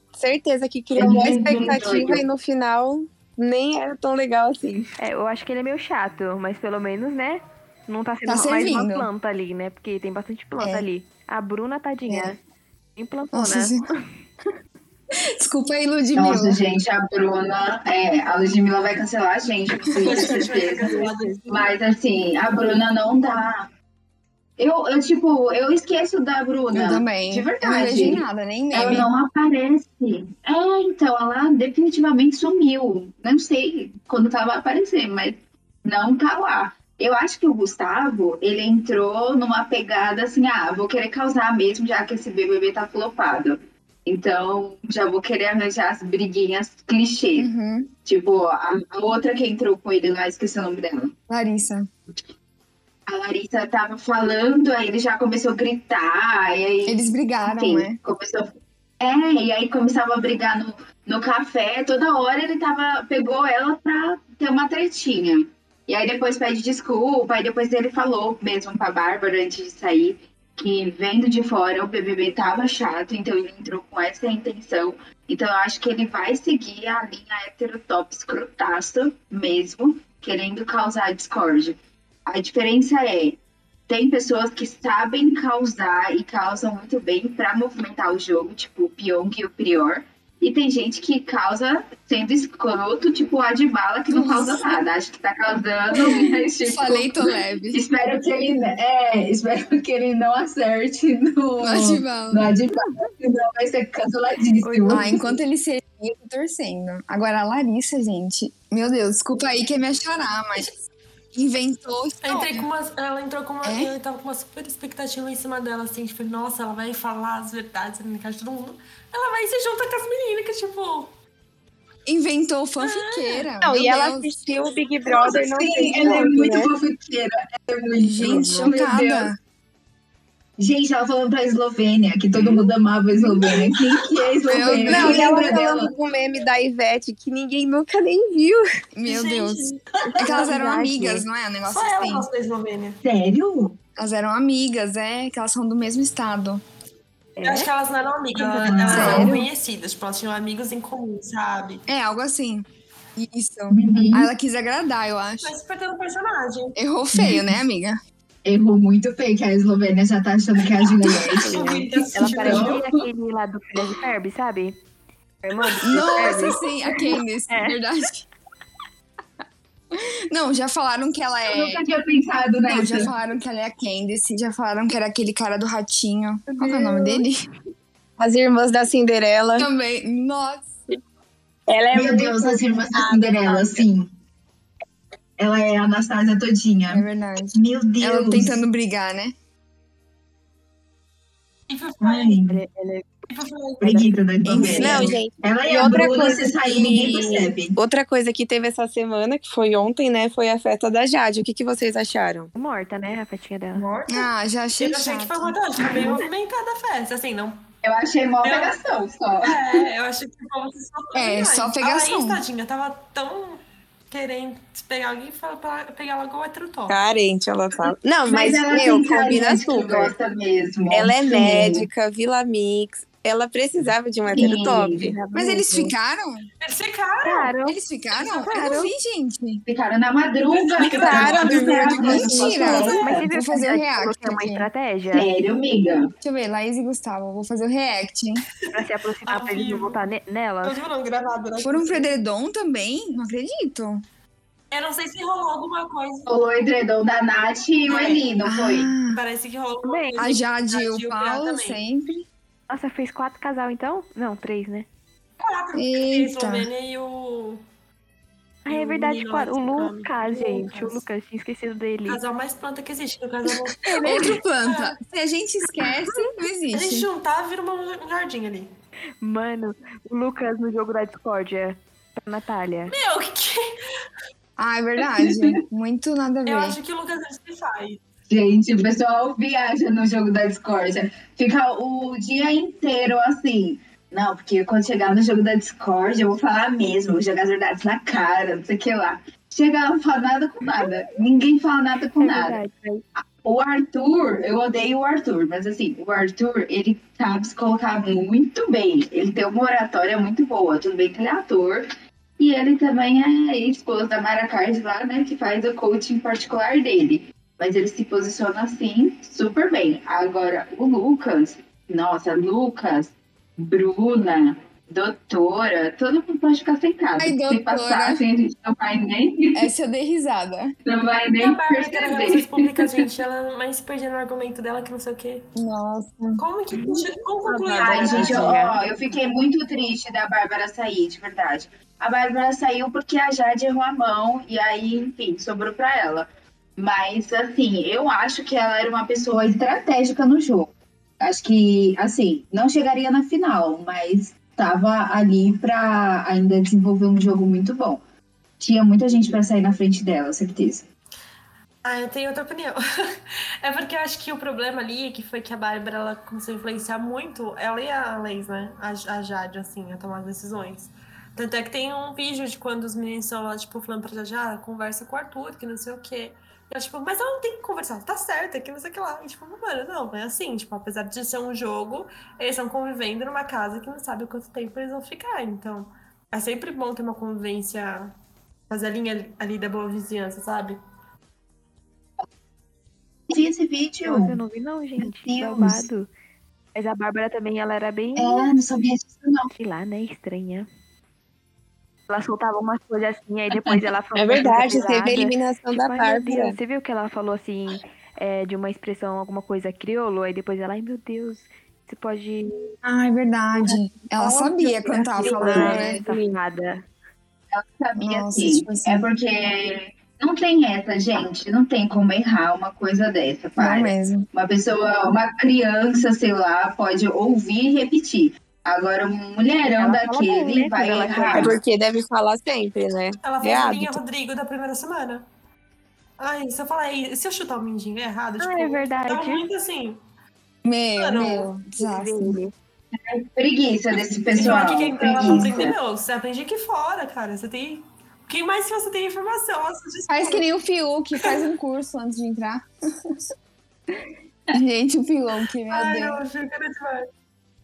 certeza que criou Ele uma é muito expectativa doido. e no final nem era tão legal assim. É, eu acho que ele é meio chato, mas pelo menos, né? Não tá sendo Tá mais uma servindo. planta ali, né? Porque tem bastante planta É. ali. A Bruna, tadinha. né? Bem plantona. Nossa, se- Desculpa aí, Ludmilla. Nossa, gente, a Bruna. É, a Ludmilla vai cancelar a gente, com certeza. Mas assim, a Bruna não dá. Eu, eu tipo, eu esqueço da eu Bruna. também. de Eu não verdade. vejo em nada, nem Ela meme. não aparece. É, então, ela definitivamente sumiu. Não sei quando tava aparecendo, mas não tá lá. Eu acho que o Gustavo, ele entrou numa pegada assim, ah, vou querer causar mesmo, já que esse BBB tá flopado. Então, já vou querer arranjar as briguinhas clichês. Uhum. Tipo, a a outra que entrou com ele lá, esqueci o nome dela. Larissa. A Larissa tava falando, aí ele já começou a gritar, e aí, Eles brigaram, enfim, né? começou. É, e aí começava a brigar no, no café, toda hora ele tava, pegou ela pra ter uma tretinha. E aí depois pede desculpa, aí depois ele falou mesmo pra Bárbara antes de sair que vendo de fora o BBB tava chato, então ele entrou com essa intenção. Então eu acho que ele vai seguir a linha heterotop escrotaço mesmo, querendo causar discórdia. A diferença é, tem pessoas que sabem causar e causam muito bem pra movimentar o jogo, tipo o Pyong e o Prior. E tem gente que causa sendo escroto, tipo a de bala, que não causa nada. Acho que tá causando, mas tipo. Falei, tô leve. Espero que ele. É, espero que ele não acerte no. Bate bala. No Adibala, senão vai ser canceladíssimo. Ah, enquanto ele servia, eu tô torcendo. Agora, a Larissa, gente, meu Deus, desculpa aí que é minha xará, mas inventou Eu entrei história. com uma- ela entrou com uma. É? Eu tava com uma super expectativa em cima dela, assim, tipo, nossa, ela vai falar as verdades na casa de todo mundo. Ela vai e se junta com as meninas, que tipo. Inventou fanfiqueira. Não, meu e ela Deus. assistiu o Big Brother, não Sim, sei ela é quanto, muito né? fofoqueira. Ela é muito. Gente, meu Deus. chocada. Gente, ela falando pra Eslovênia, que todo mundo amava a Eslovênia. Quem que é a Eslovênia? Meu Não, Quem e ela lembra dela? falando com o meme da Ivete, que ninguém nunca nem viu. Meu gente, Deus. É que elas eram Verdade. amigas, não é? Um negócio Só ela assim. gosta da Eslovênia. Sério? Elas eram amigas, é, que elas são do mesmo estado. É? Eu acho que elas não eram amigas, Ah, elas elas eram sério? conhecidas, tipo, elas tinham amigos em comum, sabe? É, algo assim. Isso. Uhum. Aí ela quis agradar, eu acho. Mas perdendo o personagem. Errou feio, né, amiga? Errou muito feio que a Eslovênia já tá achando que é a Juliette. Ela parece é Não. aquele lá do Fred Ferb, sabe? Irmão, É, Nossa, sim, a Candice, É. verdade. Não, já falaram que ela Eu é. nunca tinha pensado Não, já nessa. falaram que ela é a Candice, já falaram que era aquele cara do ratinho. Qual que é o nome dele? As irmãs da Cinderela. Também. Nossa. Ela é Meu muito- Deus, as irmãs da Cinderela, sim. Ela é a Anastasia É todinha. verdade. Meu Deus. Ela tentando brigar, né? E por falar Ai, ela, ela é e por falar preguiça da Não, Eslovênia. gente. Ela e é a outra Bruna, coisa se sair, que- ninguém percebe. Outra coisa que teve essa semana, que foi ontem, né? Foi a festa da Jade. O que, que vocês acharam? morta, né? A fatinha dela. Ah, já achei Eu achei que foi chato. uma das bem movimentada a festa, assim, não. Eu achei mó pegação só. É, eu achei que foi você só É, demais. só A Laís, pegação. tadinha, tava tão querendo pegar alguém e falar pra ela pegar logo o heterotó. Tá. Carente, ela fala. Não, mas, ela meu, tem cara combina de que super. gosta mesmo. Ela é Sim. médica, Vila Mix. Ela precisava de um hétero Sim. top. Mas eles ficaram? Eles ficaram. Claro. Eles ficaram? Eu não Ficaram. vi, gente. Ficaram na madruga. Ficaram, dormiram de mentira. Mas você viu Vou fazer que o ela falou react que É uma aqui. estratégia Sério, amiga. Deixa eu ver, Laís e Gustavo, vou fazer o react, hein? pra se aproximar Ao pra eles não vivo. voltar ne- Não, nela. não, não, gravado, né? Foram pro Edredom também? Não acredito. Eu não sei se rolou alguma coisa. Rolou o edredom da Nath e É. o Eli, não foi? Ah, Parece que rolou alguma Bem, coisa. a Jade e A Gil o Paulo também. sempre. Nossa, fez quatro casal então? Não, três, né? Quatro, porque Eita. a Eslovênia e o Ah, é O verdade, menino quatro. O lá de Lucas, Ciclone. gente. O Lucas. Ah. Lucas, tinha esquecido dele. casal mais planta que existe, que é o casal Outro planta. Se a gente esquece, não Se a gente existe. juntar, vira uma- um jardim ali. Mano, o Lucas no jogo da discórdia. Pra Natália. É Meu, que... Ah, é verdade. Muito nada a eu ver. acho que o Lucas Andes que faz. Gente, o pessoal viaja no jogo da discórdia. Fica o dia inteiro assim. Não, porque quando chegar no jogo da discórdia, eu vou falar mesmo, vou jogar as verdades na cara, não sei o que lá. Chega lá, não fala nada com nada. Ninguém fala nada com É nada. verdade, né? O Arthur, eu odeio o Arthur, mas assim, o Arthur, ele sabe se colocar muito bem. Ele tem uma oratória muito boa. Tudo bem que ele é ator. E ele também é esposo da Mara Cardi lá, né? Que faz o coaching particular dele. Mas ele se posiciona assim, super bem. Agora, o Lucas, nossa, Lucas, Bruna, doutora, todo mundo pode ficar sentado. Ai, Se doutora. passar, assim, a gente não vai nem, Essa eu dei risada. não vai E a nem Bárbara que era perceber. relações públicas, gente, ela é mais se perdendo no argumento dela que não sei o quê. Nossa. Como que como concluiu? Ai, gente, eu... ó, ó, eu fiquei muito triste da Bárbara sair, de verdade. A Bárbara saiu porque a Jade errou a mão e aí, enfim, sobrou pra ela. Mas, assim, eu acho que ela era uma pessoa estratégica no jogo. Acho que, assim, não chegaria na final, mas tava ali pra ainda desenvolver um jogo muito bom. Tinha muita gente pra sair na frente dela, certeza. Ah, eu tenho outra opinião. é porque eu acho que o problema ali é que foi que a Bárbara ela começou a influenciar muito, ela e a Leis, né? A, a Jade, assim, a tomar as decisões. Tanto é que tem um vídeo de quando os meninos estão lá, tipo, falando pra Jade, ah, conversa com o Arthur, que não sei o quê. E ela, tipo, mas ela não tem que conversar, tá certo, é que não sei o que lá. E, tipo, mano, não, é assim, tipo, apesar de ser um jogo, eles estão convivendo numa casa que não sabe quanto tempo eles vão ficar. Então, é sempre bom ter uma convivência, fazer a linha ali da boa vizinhança, sabe? Vi esse Nossa, eu vídeo. não vi não, gente. Meu Deus. Babado. Mas a Bárbara também, ela era bem, É, não sabia disso, não. sei lá, né? Estranha. Ela soltava umas coisas assim, aí depois ela falou. É uma coisa verdade, teve a pesada. eliminação Tipo, da ai, meu Bárbara. Deus, você viu que ela falou assim, é, de uma expressão, alguma coisa crioulo, aí depois ela, ai meu Deus, você pode. Ah, é verdade. Ela sabia quando tava falando, né? Ai, safada. Sabia Nossa, sim. tipo assim. É porque não tem essa, gente. Não tem como errar uma coisa dessa, para. Não é. mesmo. Uma pessoa, uma criança, sei lá, pode ouvir e repetir. Agora, um mulherão Ela fala daquele bem, né, vai quando ela errar. É porque deve falar sempre, né? Ela É fez a linha hábito. Rodrigo da primeira semana. Ai, se eu falar isso, se eu chutar o mindinho errado, Ah, tipo, é verdade. tá muito assim. Meu, Mano, meu, desastre. Preguiça desse pessoal. Pessoal, que quem tá lá não preguiça. aprendeu. Você aprende aqui fora, cara. Você tem. Quem mais que você tem informação? Nossa, desculpa. Faz que nem o Fiuk, faz um curso antes de entrar. Gente, o Fiuk, meu Ai, Deus. não, o Fiuk era demais.